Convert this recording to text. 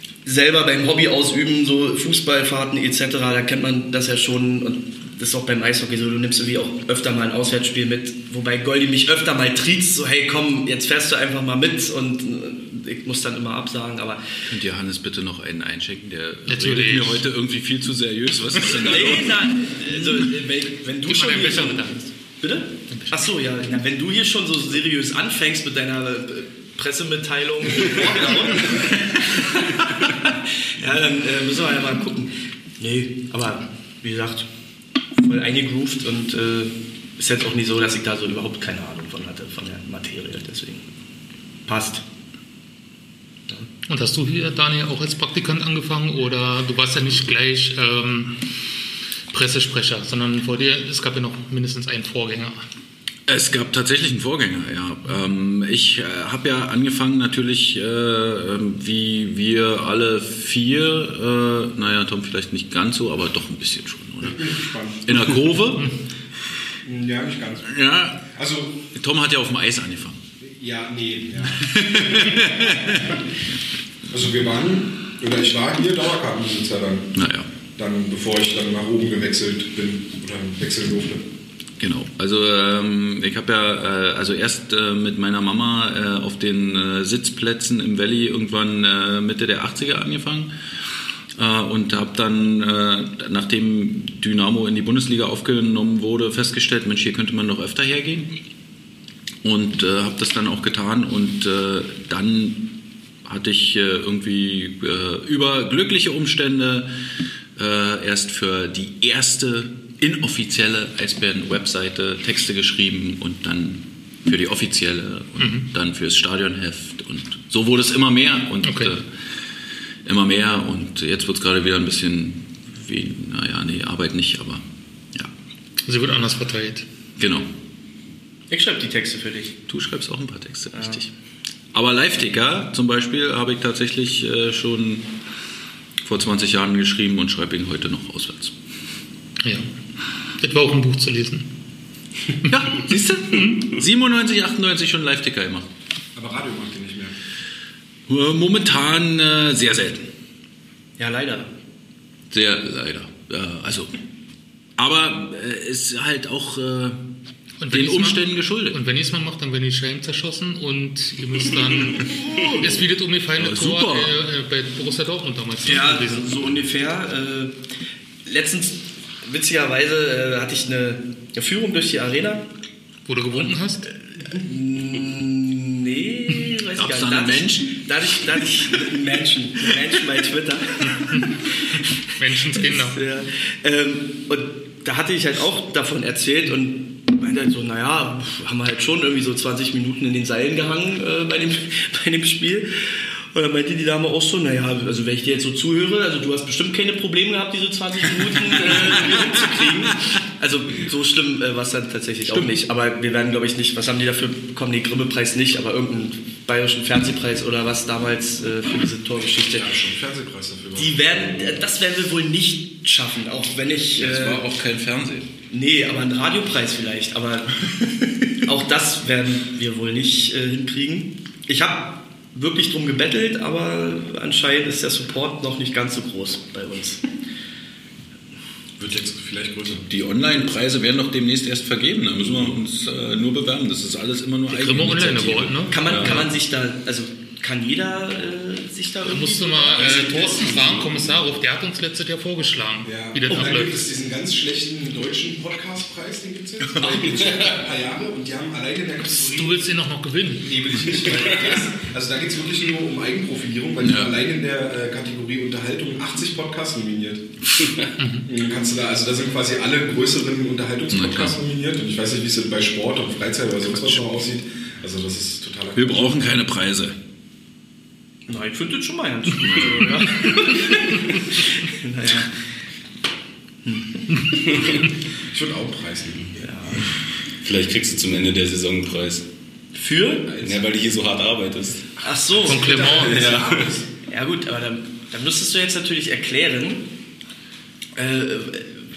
selber beim Hobby ausüben, so Fußballfahrten etc., da kennt man das ja schon und das ist auch beim Eishockey so, du nimmst irgendwie auch öfter mal ein Auswärtsspiel mit, wobei Goldi mich öfter mal triezt, so hey komm, jetzt fährst du einfach mal mit und äh, ich muss dann immer absagen, aber Könnt ihr Hannes bitte noch einen einschenken? Der Natürlich. redet mir heute irgendwie viel zu seriös. Was ist denn da los? nee, na, also, wenn, wenn du Gib mal schon dein hier Becher so- mit Angst. Bitte? Ach so, ja. Na, wenn du hier schon so seriös anfängst mit deiner äh, Pressemitteilung, ja, dann äh, müssen wir ja mal gucken. Nee, aber wie gesagt, voll eingegroovt und äh, ist jetzt auch nicht so, dass ich da so überhaupt keine Ahnung von hatte, von der Materie. Deswegen passt. Und hast du hier, Daniel, auch als Praktikant angefangen oder du warst ja nicht gleich ähm, Pressesprecher, sondern vor dir, es gab ja noch mindestens einen Vorgänger. Es gab tatsächlich einen Vorgänger, ja. Ähm, ich äh, habe ja angefangen natürlich, äh, ähm, wie wir alle vier, äh, naja, Tom vielleicht nicht ganz so, aber doch ein bisschen schon, oder? Spannend. In der Kurve, Hm, Ja, nicht ganz. ja. Also, Tom hat ja auf dem Eis angefangen. ja, nee, ja. also wir waren, oder ich war hier Dauerkartenbesitzer dann, Naja, dann, bevor ich dann nach oben gewechselt bin oder wechseln durfte. genau. Also ähm, ich habe ja, äh, also erst äh, mit meiner Mama äh, auf den äh, Sitzplätzen im Valley irgendwann äh, Mitte der 80er angefangen. Äh, und habe dann, äh, nachdem Dynamo in die Bundesliga aufgenommen wurde, festgestellt, Mensch, hier könnte man noch öfter hergehen. Und äh, habe das dann auch getan und äh, dann hatte ich äh, irgendwie äh, über glückliche Umstände äh, erst für die erste inoffizielle Eisbären-Webseite Texte geschrieben und dann für die offizielle und dann fürs Stadionheft und so wurde es immer mehr und Okay. äh, immer mehr und jetzt wird es gerade wieder ein bisschen wie, naja, nee, Arbeit nicht, aber ja, Sie wird anders verteilt. genau. Ich schreibe die Texte für dich. Du schreibst auch ein paar Texte, richtig. Aber Live-Ticker zum Beispiel habe ich tatsächlich äh, schon vor 20 Jahren geschrieben und schreibe ihn heute noch auswärts. Ja. Das war auch ein Buch zu lesen. Ja, siehst du? 97, 98 Mhm. schon Live-Ticker gemacht. Aber Radio macht ihr nicht mehr. Äh, Momentan äh, sehr selten. Ja, leider. Sehr leider. Äh, also. Aber äh, ist halt auch äh, Und wenn den ich's mal- Umständen geschuldet. Und wenn ich es mal mache, dann werden die Scheiben zerschossen und ihr müsst dann. Es bietet um die feine Ja, Tor super. äh, äh, bei Borussia Dortmund damals. Ja, gewesen. so ungefähr. Äh, letztens, witzigerweise, äh, hatte ich eine, eine Führung durch die Arena. Wo du gewunken hast? Hm, Nee, weiß Gab's ich da einen gar nicht. Dadurch- Menschen? Dadurch, dadurch, Menschen, Menschen bei Twitter. Menschenskinder. Ja. Ähm, und da hatte ich halt auch davon erzählt und meinte halt so, naja, pf, haben wir halt schon irgendwie so 20 Minuten in den Seilen gehangen äh, bei, dem, bei dem Spiel. Und dann meinte die Dame auch so, naja, also wenn ich dir jetzt so zuhöre, also du hast bestimmt keine Probleme gehabt, diese 20 Minuten äh, irgendwie umzukriegen. Also so schlimm äh, war es dann tatsächlich auch nicht. Aber wir werden, glaube ich, nicht, was haben die dafür bekommen? Den Grimme-Preis nicht, aber irgendeinen bayerischen Fernsehpreis oder was damals äh, für diese Torgeschichte. Ja, schon Fernsehpreis dafür. Die werden, das werden wir wohl nicht schaffen, auch wenn ich. Äh, auch kein Fernsehen. nee, aber einen Radiopreis vielleicht. Aber auch das werden wir wohl nicht äh, hinkriegen. Ich habe wirklich drum gebettelt, aber anscheinend ist der Support noch nicht ganz so groß bei uns. Wird jetzt vielleicht größer. Die Online-Preise werden doch demnächst erst vergeben. Da müssen wir uns äh, nur bewerben. Das ist alles immer nur Grimme Online Eigeninitiative. Award, ne? Kann man, kann man sich da, also kann jeder äh, sich da Da irgendwie. musst du mal äh, Thorsten fragen, Kommissarov, der hat uns letztes Jahr vorgeschlagen, Ja. Oh, wie das und dann gibt abläuft. es diesen ganz schlechten deutschen Podcastpreis, den gibt es jetzt. Den gibt es schon ein paar Jahre und die haben alleine in der Kategorie willst, du willst den auch noch gewinnen. Nee, will ich nicht. Weil also da geht es wirklich nur um Eigenprofilierung, weil die Ja. haben allein in der äh, Kategorie Unterhaltung 80 Podcasts nominiert. und dann kannst du da, also da sind quasi alle größeren Unterhaltungspodcasts Na nominiert und ich weiß nicht, wie es denn bei Sport und Freizeit oder sonst was noch aussieht. Also das ist totaler Wir brauchen keine Preise. Nein, ich finde das schon mal ganz gut. Also, ja. naja. Ich würde auch einen Preis nehmen. Vielleicht kriegst du zum Ende der Saison einen Preis. Für? Ja, weil du hier so hart arbeitest. Ach so. Von Clement. Ja. Ja gut, aber dann, dann müsstest du jetzt natürlich erklären, äh,